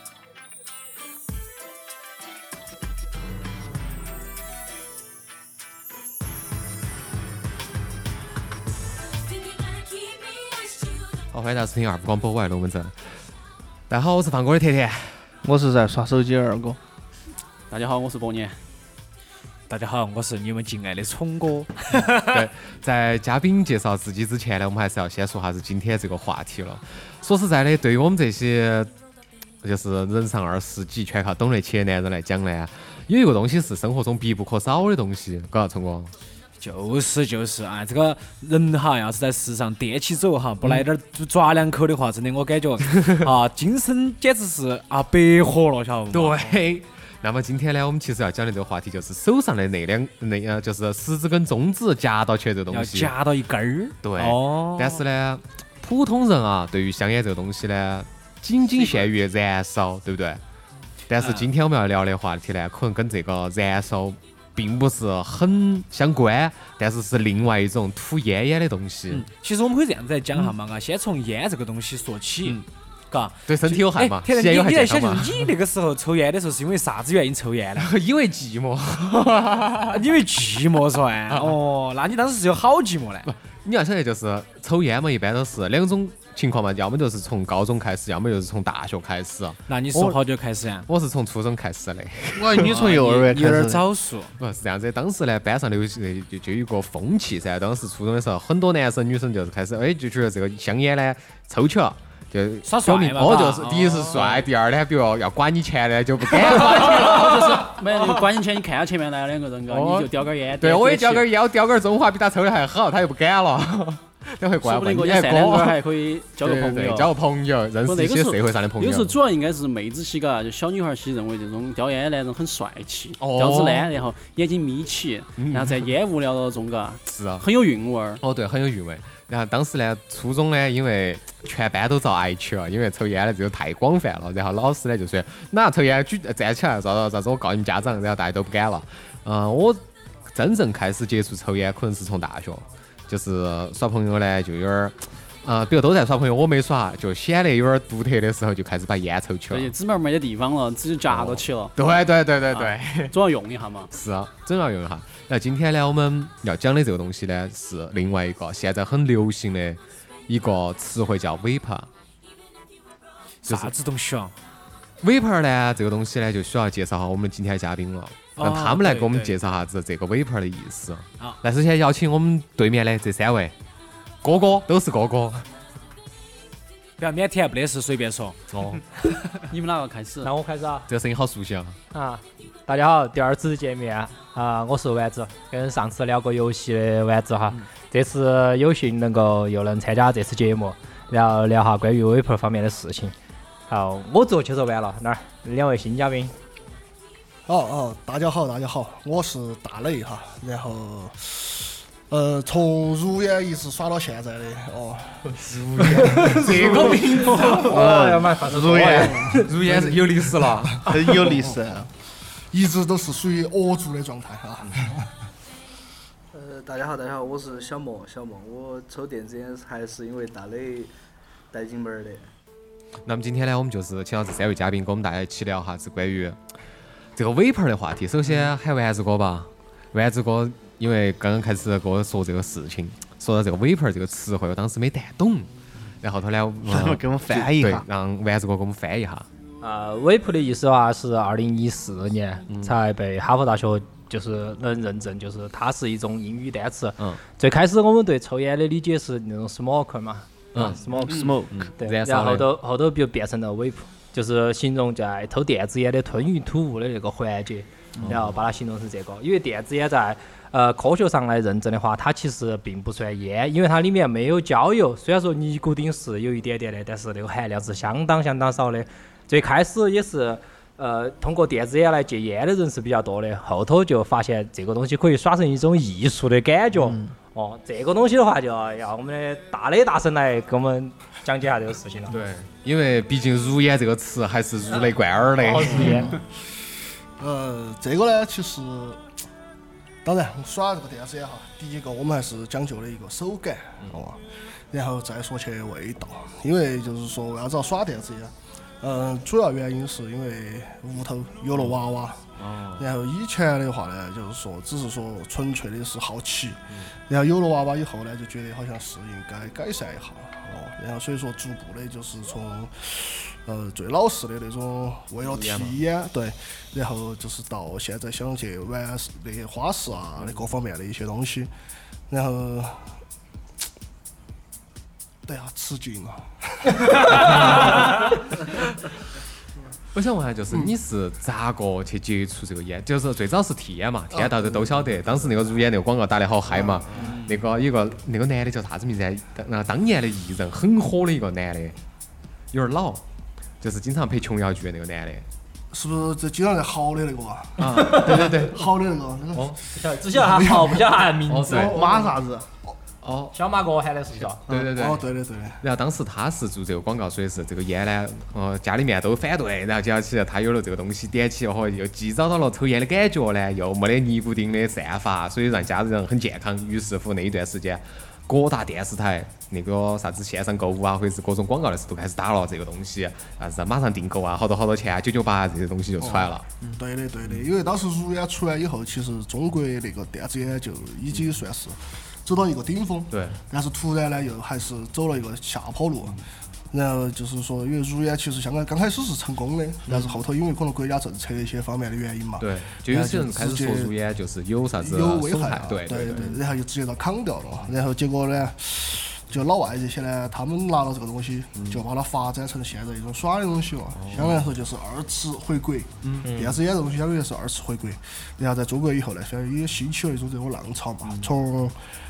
好，欢迎大家收听二部广播，我爱龙门阵。大家好，我是放歌的甜 甜。我是在耍手机的二哥，大家好，我是伯年。大家好，我是你们敬爱的聪哥。对，在嘉宾介绍自己之前呢，我们还是要先说下子今天这个话题了。说实在的，对于我们这些就是人上二十几全靠懂得起的男人来讲呢，有一个东西是生活中必不可少的东西，嘎，聪哥。就是就是啊，这个人哈，要是在世上踮起走哈，不来点儿抓两口的话，真的 我感觉啊，今生简直是啊白活了，晓得不嘛？对。那么今天呢，我们其实要讲的这个话题就是手上的那两那呃，就是食指跟中指夹到起来这个东要西。夹到一根儿。对，哦。但是呢，普通人啊，对于香烟这个东西呢，仅仅限于燃烧，对不对？但是今天我们要聊的话题呢，可能跟这个燃烧并不是很相关，但是是另外一种吐烟烟的东西，嗯，其实我们可以这样子来讲哈嘛，啊，先从烟这个东西说起，嘎。对身体有害嗯嘛？吸哎烟天有你害你在健想，康就嘛？是你那个时候抽烟的时候，是因为啥子 原因 抽烟呢？因为寂寞，啊因为寂寞噻。哦，那你当时是有好寂寞呢？ 你要晓得，就是抽烟嘛，一般都是两种情况嘛，要么就是从高中开始，要么就是从大学开始。啊那你说好久开始呀？啊我是从初中开始的。我你从幼儿园啊你有开点始的，早熟。不是这样子，当时呢，班上流行就就有一个风气噻。当时初中的时候，很多男生女生就是开始，哎，就觉得这个香烟呢抽起了，就耍帅表明嘛哦，嘎就是第一是帅，第二呢，比如要管你钱呢，就不 敢管。没有，关键前你看到前面来两个人，嘎，哦你就叼根烟。对，点我也起叼根，烟，我叼根中华，比他抽的还好，他又不敢 了，等会说怪不问定你过去哎三两根哥， 还可以交个对对朋对友。，交个朋友，认识不那一个些时候社会上的朋有时候友。主要应该是妹子起，嘎，就小女孩起，认为这种叼烟的男人很帅气，哦叼支烟，然后眼睛眯起，嗯然后在烟雾缭绕中，嘎，是啊，很有韵味儿。哦，对，很有韵味。然后当时呢，初中呢，因为全班都遭挨起了，因为抽烟呢这个太广泛了。然后老师呢就说，哪抽烟举站起来，咋咋咋子，我告你们家长。然后大家都不敢了。嗯、我真正开始接触抽烟，可能是从大学，就是耍朋友呢就有点儿，呃，比如都在耍朋友，我没耍，就显得有点儿独特的时候，就开始把烟抽起对，就了。指拇儿没得地方了，只有夹到起了，啊对对对对 对。总要用一下嘛。是啊，真要用一下。那今天呢，我们要讲的这个东西呢，是另外一个现在很流行的一个词汇，叫 vapor。就是啥子东西啊？ vapor 呢，这个东西呢，就需要介绍下我们今天的嘉宾了，让他们来给我们介绍下子这个 vapor 的意思。好那首先邀请我们对面的这三位哥哥，都是哥哥。不要腼腆，不得事随便说。哦，你们哪个开始？那我开始啊这个声音好熟悉啊！啊！大家好，第二次见面啊，我是丸子，跟上次聊过游戏的丸子哈，这次有幸能够又能参加这次节目，然后聊下关于 Vapor 方面的事情。好，我自我介绍完了，那儿两位新嘉宾，哦哦，大家好，大家好，我是大磊哈，然后，呃，从如烟一直耍到现在的哦，这个名字，哦，要买发如烟，如烟是有历史了。有历史。一直都是属于恶族的状态哈。呃，大家好，大家好，我是小莫，小莫，我抽电子烟还是因为大磊带进门儿的。那么今天呢，我们就是请到这三位嘉宾，跟我们大家一起聊哈子关于这个 vapor 的话题。首先喊丸子哥吧，丸子哥因为刚刚开始跟我说这个事情，说到这个 vapor 这个词汇，我当时没带懂，然后头呢，咱们 嗯给我们翻译一对下，，让丸子哥给我们翻译一下。啊 Vapor 的意思啊是二零一四年嗯才被哈佛大学就是能认证，就是它是一种英语单词。嗯。最开始我们对抽烟的理解是那种 smoke 嘛，嗯啊 smoke smoke 对，燃然烧后的头后头就变成了尾部，就是形容在抽电子烟的吞云吐雾的那个环节，嗯然后把它形容成这个。因为电子烟在呃科学上来认证的话，它其实并不算烟，因为它里面没有焦油。虽然说尼古丁是有一点点的，但是那个含量是相当相当少的。最开始也是。呃，通过电子烟来戒烟的人是比较多的，后头就发现这个东西可以耍成一种艺嗯哎术的感觉。哦，这个东西的话，就要我们的大磊大神来给我们讲解下这个事情了。对，因为毕竟“如烟”这个词还是哦如雷贯耳的。好日烟，呃，这个呢，其实当然耍这个电子烟哈，第一个我们还是讲究的一个手感，好吧？然后再说起味道，因为就是说为啥子要耍电子烟？嗯、主要原因是因为屋头有了娃娃。然后以前的话呢，就是说只是说纯粹的是好奇，然后有了娃娃以后呢，就觉得好像是应该改善一下哦。然后所以说逐步的，就是从呃最老式的那种为了体验嗯对，然后就是到现在想去玩那些花式啊，那各方面的一些东西，然后。对啊，吃惊了。我想问下，就是你是咋个去接触这个烟？就是最早是体验嘛，体验大家都晓得。当时那个如烟那个广告打得好嗨嘛，那个有个那个男的叫啥子名字啊？那当年的艺人很火的一个男的，有点老，就是经常拍琼瑶剧的那个男的。是不是这经常在嚎的那个啊？啊，对对对，嚎的那个，那个只晓得他好，不晓得他的名哦字。对，马啥子？哦小马哥喊的是不是啊？对对对。哦，对的对的。然后当时他是做这个广告，所以是这个烟呢，呃，家里面都反对，然后接起来他有了这个东西点起，哦，又既找到了抽烟的感觉呢，又没得尼古丁的散发，所以让家人很健康。于是乎那一段时间，各大电视台那个啥子线上购物啊，或者是各种广告的时候都开始打了这个东西，啥子马上订购啊，好多好多钱啊，九九八啊这些东西就出来了。嗯对的，对的，因为当时如烟出来以后，其实中国那个电子烟就已经算是走到一个顶峰，对，但是突然呢又还是走了一个下坡路。然后就是说，因为如烟其实香港刚开始是成功的，但是后头因为可能国家政策的一些方面的原因嘛，对，就有些人开始说然后就直接入烟就是有啥子有危损害害啊，，对对对对。然后就直接遭扛掉了。然后结果呢，就老外这些呢，他们拿了这个东西，嗯就把它发展成现在一种耍的东西嘛。哦相对来说就是二次回归，嗯电子烟这东西相当于是二次回归。然后在中国以后呢，相当于也兴起了一种这种浪潮嗯嘛，从。